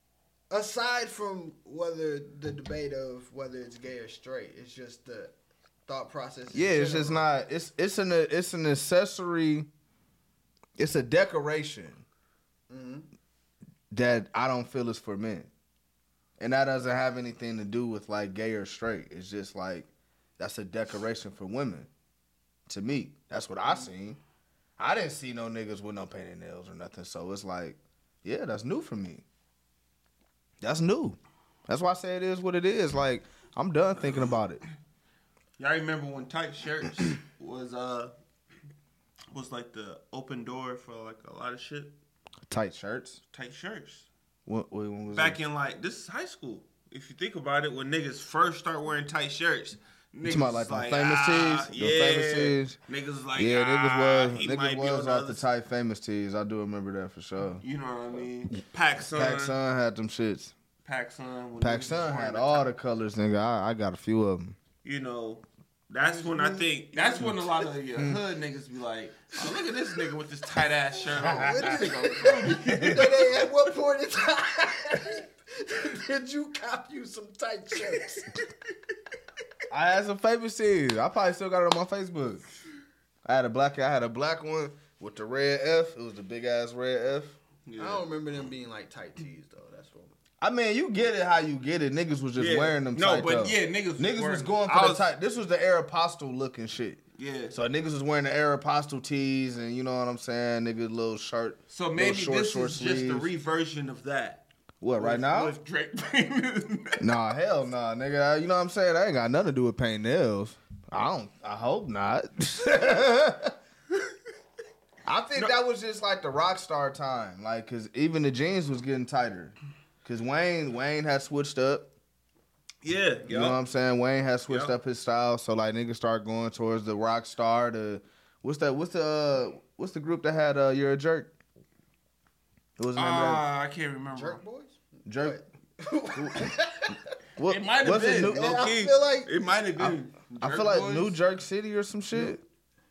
Aside from whether the debate of whether it's gay or straight, it's just the thought process. in Yeah, it's just general. not. It's it's an it's an accessory. It's a decoration that I don't feel is for men, and that doesn't have anything to do with like gay or straight. It's just like that's a decoration for women. To me, that's what I seen. I didn't see no niggas with no painted nails or nothing. So it's like, yeah, that's new for me. That's new. That's why I say it is what it is. Like I'm done thinking about it. Y'all remember when tight shirts was uh was like the open door for like a lot of shit. Tight shirts. Tight shirts. What, what, when was Back this? in like this is high school. If you think about it, when niggas first start wearing tight shirts, niggas talking about, was like, the famous ah, tees? The yeah. famous tees? Niggas was like yeah, ah, niggas was he niggas might be was on off the the tight. tight famous tees. I do remember that for sure. You know what I mean? Pac Sun. Pac Sun had them shits. Pac Sun. when Pac niggas Sun was wearing had the all tight- the colors, nigga. I, I got a few of them. you know, that's when I think that's when a lot of your Mm-hmm. hood niggas be like, oh, look at this nigga with this tight ass shirt on. What This is- nigga- But at what point in time did you cop you some tight shirts? I had some famous tees. I probably still got it on my Facebook. I had a black. I had a black one with the red F. It was the big ass red F. I don't remember them being like tight tees though. That's what. I mean, you get it how you get it. Niggas was just Yeah. wearing them. No, tight, but though. yeah, niggas was niggas was wearing- going I for the was- tight. This was the Aeropostale looking shit. Yeah. So niggas was wearing the Aeropostale tees, and you know what I'm saying. Nigga, little shirt. So little maybe short, this short is just the sleeves. reversion of that. What right With- now? with Drake Payne. Nah, hell nah, nigga. I- You know what I'm saying? I ain't got nothing to do with paint nails. I don't. I hope not. I think that was just like the rock star time, like because even the jeans was getting tighter. Cause Wayne Wayne had switched up. yeah, You know what I'm saying? Wayne had switched Yup. up his style, so like niggas start going towards the rock star. The what's that? What's the uh, what's the group that had uh, you're a jerk? It was the name of that Ah, I can't remember. Jerk boys. jerk. It might have been. New, I low-key. feel like- it might have been. I Jerk feel like Boys? New Jerk City or some shit.